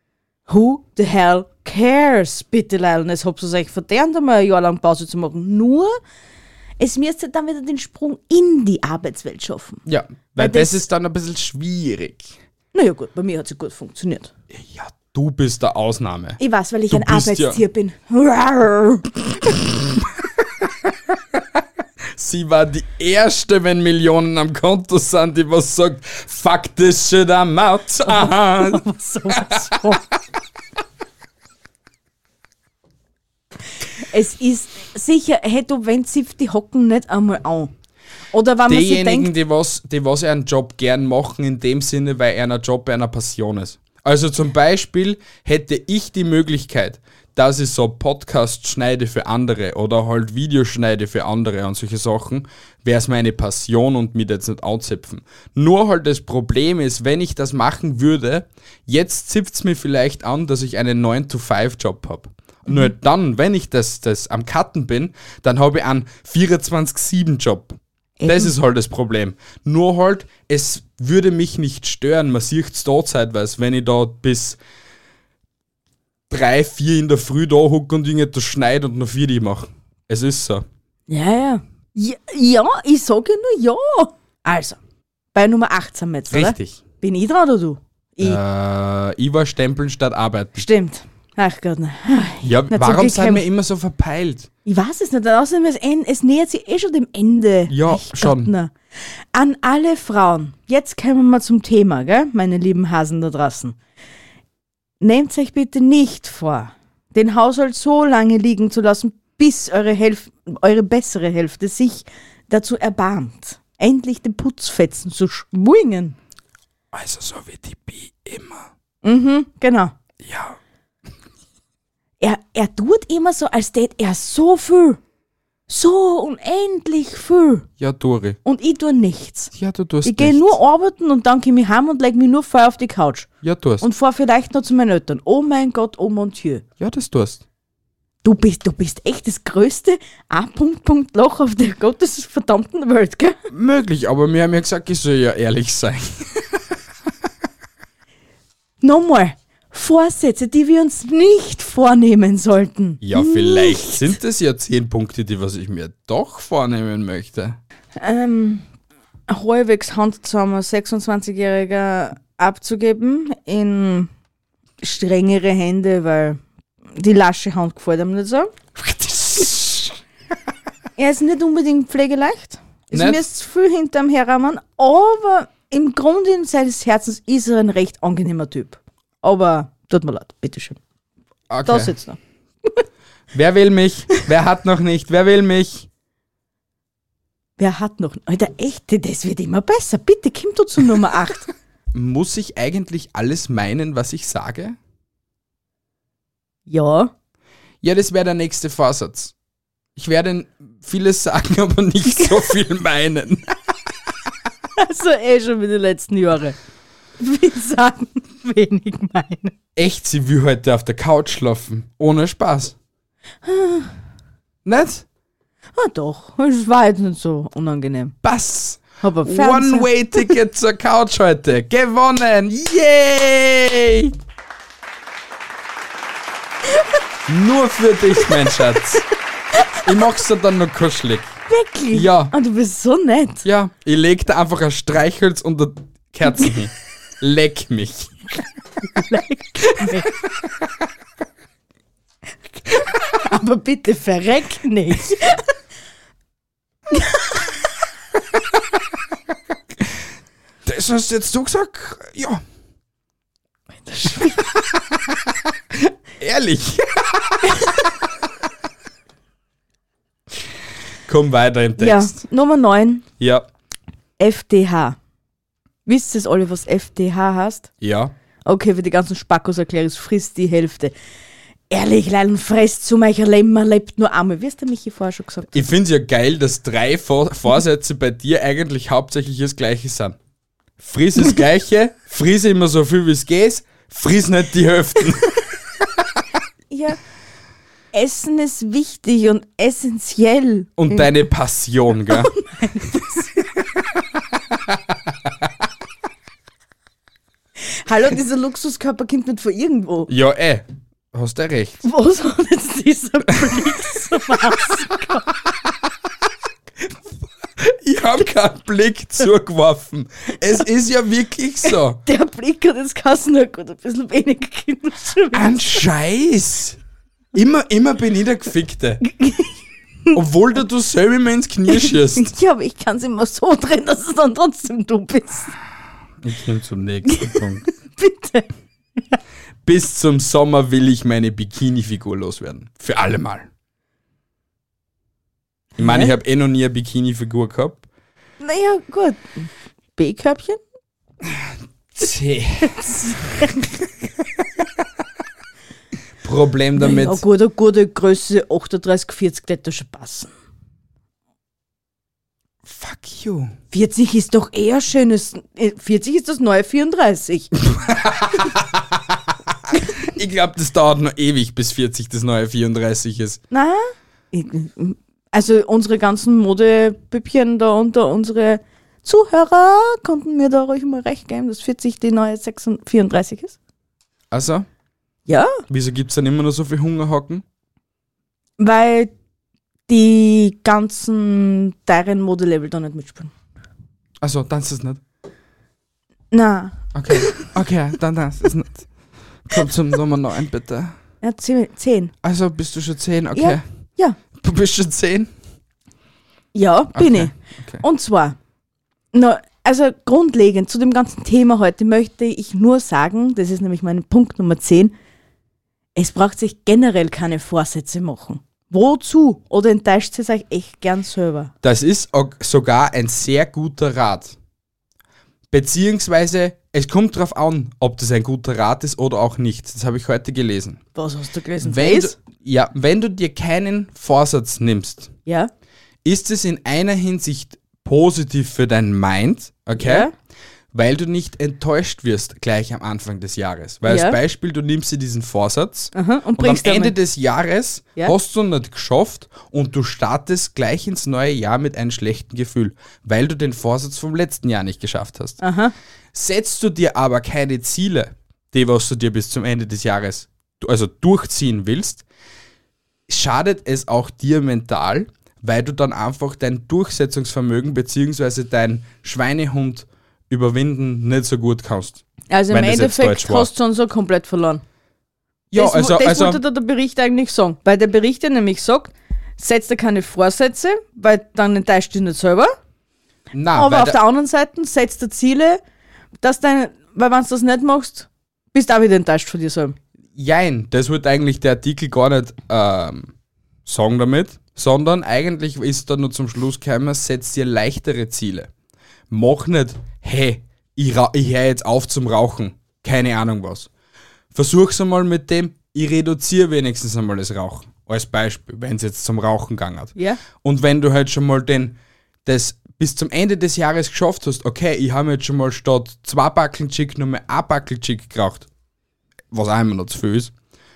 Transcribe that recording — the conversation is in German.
Who the hell cares? Bitte, Leute, es habt ihr euch verdient, einmal ein Jahr lang Pause zu machen. Nur, es müsste dann wieder den Sprung in die Arbeitswelt schaffen. Ja, weil das, das- ist dann ein bisschen schwierig. Naja, gut, bei mir hat es gut funktioniert. Ja, du bist der Ausnahme. Ich weiß, weil ich ein bist ja- Arbeitstier bin. Rar. Sie war die erste, wenn Millionen am Konto sind, die was sagt, fuck this shit, I'm out. Aha. sowas von. es ist sicher, hey, du wendest sich die Hocken nicht einmal an. Oder wenn man sich Diejenigen, denkt, die was, die was ihren Job gern machen, in dem Sinne, weil einer Job einer Passion ist. Also zum Beispiel hätte ich die Möglichkeit, dass ich so Podcast schneide für andere oder halt Videos schneide für andere und solche Sachen, wäre es meine Passion und mich jetzt nicht anzipfen. Nur halt das Problem ist, wenn ich das machen würde, jetzt zipft's mir vielleicht an, dass ich einen 9-to-5-Job habe. Nur dann, wenn ich das, das am Cutten bin, dann habe ich einen 24-7-Job. Das ist halt das Problem. Nur halt, es würde mich nicht stören. Man sieht es da zeitweise, wenn ich da bis drei, vier in der Früh da hocke und irgendetwas schneide und noch vier die mache. Es ist so. ja, ja, ja, ja, ich sage ja nur ja. Also, bei Nummer 8 sind wir jetzt, oder? Richtig. Bin ich dran oder du? Ich. Äh, ich war stempeln statt arbeiten. Stimmt. Ach Gott, nein. Ja, so warum sind gekämpft. wir immer so verpeilt? Ich weiß es nicht, außerdem es, en- es nähert sich eh schon dem Ende. Ja, schon. na. An alle Frauen. Jetzt kommen wir zum Thema, gell, meine lieben Hasen da draußen. Nehmt euch bitte nicht vor, den Haushalt so lange liegen zu lassen, bis eure, Hälf eure bessere Hälfte sich dazu erbarmt, endlich den Putzfetzen zu schwingen. Also so wie die Bi immer. Mhm, genau. Ja. er tut immer so, als tät er so viel. So unendlich viel. Ja, Dori. Und ich tue nichts. Ja, du tust Ich gehe nichts. nur arbeiten und dann komme ich heim und lege mich nur voll auf die Couch. Ja, tust. Und fahr vielleicht noch zu meinen Eltern. Oh mein Gott, oh mon Dieu. ja, das tust. Du bist, du bist echt das größte A-Punkt-Punkt-Loch auf der gottesverdammten Welt, gell? Möglich, aber wir haben ja gesagt, ich soll ja ehrlich sein. Nochmal, Vorsätze, die wir uns nicht vornehmen sollten. Ja, vielleicht sind das ja zehn Punkte, die was ich mir doch vornehmen möchte. Ähm, halbwegs handsamer 26-Jähriger abzugeben in strengere Hände, weil die lasche Hand gefällt ihm nicht so. Er ist nicht unbedingt pflegeleicht. Es Nicht? müsst viel hinterm herrammern, aber im Grunde seines Herzens ist er ein recht angenehmer Typ. Aber tut mir leid, bitteschön. Da Okay. sitzt er. Wer will mich? Wer hat noch nicht? Wer will mich? Wer hat noch? Alter, echt, das wird immer besser. Bitte, komm du zu Nummer 8. Muss ich eigentlich alles meinen, was ich sage? ja. Ja, das wäre der nächste Vorsatz. Ich werde vieles sagen, aber nicht so viel meinen. Also eh schon wie die letzten Jahre. Wir sagen wenig meine. Echt, sie will heute auf der Couch schlafen. Ohne Spaß. Nicht? Ah doch, es war jetzt nicht so unangenehm. Bass. Aber Fernseher- One-Way-Ticket zur Couch heute. Gewonnen. Yay! Nur für dich, mein Schatz. Ich mach's dir dann noch kuschelig. Wirklich? Ja. Und du bist so nett. Ja, ich leg da einfach ein Streichholz unter die Kerzen hin. Leck mich. Aber bitte verreck nicht. Das hast jetzt du gesagt? Ja. Ehrlich. Komm weiter im Ja, Text. Nummer 9, Ja. FDH. Wisst ihr alle, was FDH heißt? Ja. Okay, für die ganzen Spackos erkläre ich frisst die Hälfte. Ehrlich, Leiden, fresst zu mein Leben, man lebt nur einmal. Wie hast der Michi vorher schon gesagt? Ich finde es ja geil, dass drei Vor Vorsätze bei dir eigentlich hauptsächlich das Gleiche sind. Friss das Gleiche, friss immer so viel wie es geht, friss nicht die Hälften. Ja. Essen ist wichtig und essentiell. Und deine Passion, gell? Hallo, dieser Luxuskörper kommt nicht von irgendwo. Ja, eh. Hast du recht. Wo soll jetzt dieser Blick so was? Ich habe keinen Blick zugeworfen. Es ist ja wirklich so. Der Blick hat jetzt kassen nur gut, ein bisschen weniger Kinder schon wieder. Ein Scheiß. Immer, immer bin ich der Gefickte. Obwohl du du selber immer ins Knie schießt. Ja, aber ich kann es immer so drehen, dass es dann trotzdem du bist. Ich komme zum nächsten Punkt. Bitte. Bis zum Sommer will ich meine Bikini-Figur loswerden. Für alle Mal. Ich meine, ich habe eh noch nie eine Bikini-Figur gehabt. Naja, gut. B-Körbchen? Problem damit. Ja, gut, eine gute Größe 38, 40 hätte schon passen. Fuck you. 40 ist doch eher schönes. äh, 40 ist das neue 34. Ich glaube, das dauert noch ewig, bis 40 das neue 34 ist. Na? Ich- Also unsere ganzen Modepüppchen da unter unsere Zuhörer konnten mir da ruhig mal recht geben, dass 40 die neue 36 34 ist. Also, Ja, wieso gibt's dann immer noch so viel Hungerhaken? weil die ganzen teuren Modelevel da nicht mitspielen. Also, dann ist es nicht. Na, Okay, okay, dann das ist nicht. Komm zum Nummer 9, bitte. ja, 10. Also, bist du schon 10? Okay. Ja. Ja, Du bist schon 10? ja, bin Okay, ich. okay. Und zwar, na, also grundlegend zu dem ganzen Thema heute möchte ich nur sagen, das ist nämlich mein Punkt Nummer 10, es braucht sich generell keine Vorsätze machen. Wozu? Oder enttäuscht es euch echt gern selber? Das ist auch sogar ein sehr guter Rat. Beziehungsweise, es kommt drauf an, ob das ein guter Rat ist oder auch nicht. Das habe ich heute gelesen. Was hast du gelesen? Wenn du, Weiß? ja, wenn du dir keinen Vorsatz nimmst, Ja. ist es in einer Hinsicht positiv für dein Mind, okay? Ja. Weil du nicht enttäuscht wirst gleich am Anfang des Jahres. Weil Ja. als Beispiel, du nimmst dir diesen Vorsatz Aha, und am bringst Ende damit. des Jahres Ja. hast du ihn nicht geschafft und du startest gleich ins neue Jahr mit einem schlechten Gefühl, weil du den Vorsatz vom letzten Jahr nicht geschafft hast. Aha. Setzt du dir aber keine Ziele, die was du dir bis zum Ende des Jahres du- also durchziehen willst, schadet es auch dir mental, weil du dann einfach dein Durchsetzungsvermögen bzw. dein Schweinehund überwinden nicht so gut kannst. Also im Wenn das jetzt Endeffekt Deutsch war. hast du uns so komplett verloren. Ja, das, also, das also wollte da der Bericht eigentlich sagen. Weil der Bericht ja nämlich sagt, setz dir keine Vorsätze, weil dann enttäuscht dich nicht selber. na, Aber Ah, weil auf der anderen Seite setz dir Ziele, dass dein, weil wenn du das nicht machst, bist du auch wieder enttäuscht von dir selber. Jein, das wird eigentlich der Artikel gar nicht ähm, sagen damit, sondern eigentlich ist da nur zum Schluss gekommen, setz dir leichtere Ziele. Mach nicht, hey, ich, ra- ich höre jetzt auf zum Rauchen, keine Ahnung was. Versuch's einmal mit dem, ich reduziere wenigstens einmal das Rauchen. Als Beispiel, wenn es jetzt zum Rauchen gegangen hat. Ja. Und wenn du halt schon mal den, das bis zum Ende des Jahres geschafft hast, okay, ich habe jetzt schon mal statt zwei Backeln Chick nur mehr ein Backel Chick geraucht, was auch immer noch zu viel ist,